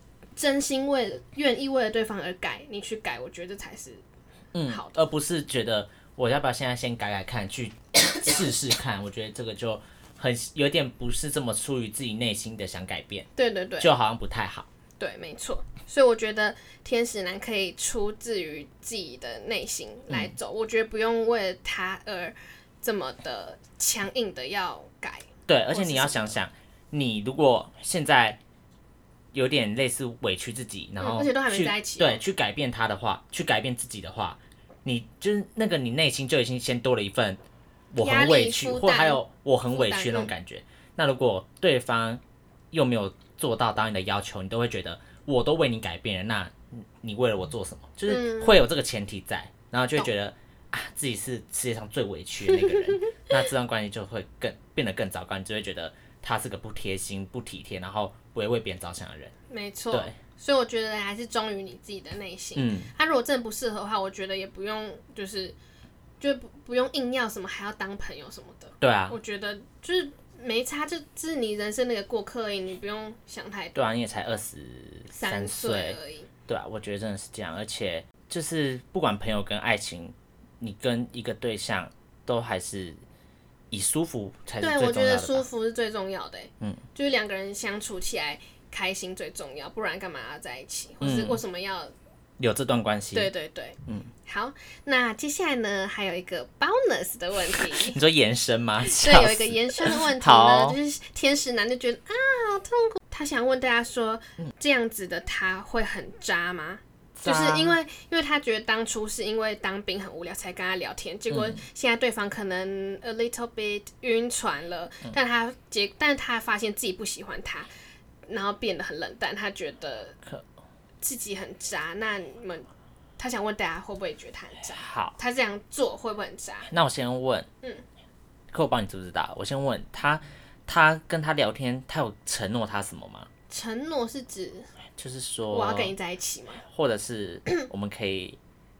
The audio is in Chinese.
真心为了愿意为了对方而改，你去改，我觉得这才是嗯好，而不是觉得我要不要现在先改改看，去 试试看？我觉得这个就很有点不是这么出于自己内心的想改变，对对对就好像不太好。对，没错。所以我觉得天使男可以出自于自己的内心嗯来走，我觉得不用为了他而这么的强硬的要改。对，而且或是你要什么想想，你如果现在有点类似委屈自己，然后而且都还没去在一起哦对，去改变他的话，去改变自己的话，你就是那个你内心就已经先多了一份我压很力委屈，负或还担有我很负委担屈那种嗯感觉。那如果对方又没有做到当你的要求，你都会觉得我都为你改变了，那你你为了我做什么？嗯就是会有这个前提在，然后就会觉得啊自己是世界上最委屈的那 个人，那这段关系就会更变得更糟糕，你就会觉得他是个不贴心、不体贴，然后不会为别人着想的人。没错。对，所以我觉得还是忠于你自己的内心。嗯，他、如果真的不适合的话，我觉得也不用就是就不不用硬要什么还要当朋友什么的。对啊，我觉得就是没差，就就是你人生那个过客而已，你不用想太多。对啊，你也才二十三岁岁，而已，对啊，我觉得真的是这样，而且就是不管朋友跟爱情，你跟一个对象都还是以舒服才是对最我重觉要得的舒吧。服是最重要的、嗯，就是两个人相处起来开心最重要，不然干嘛要在一起，或嗯是为什么要有这段关系，。对对对，嗯，好，那接下来呢，还有一个 bonus 的问题 你说延伸吗？ 对，笑有一个死延伸的问题好呢，就是天使男就觉得啊，好痛苦。他想问大家说，嗯这样子的他会很渣吗？ 就是因为，因为他觉得当初是因为当兵很无聊才跟他聊天，结果现在对方可能 a little bit 晕船了，但他结，但他发现自己不喜欢他，然后变得很冷淡，他觉得可自己很渣。那你们，他想问大家会不会觉得他很渣？好，他这样做会不会很渣？那我先问，嗯，可我帮你知不知道？我先问他，他跟他聊天，他有承诺他什么吗？承诺是指就是说，我要跟你在一起吗？或 者是我们可以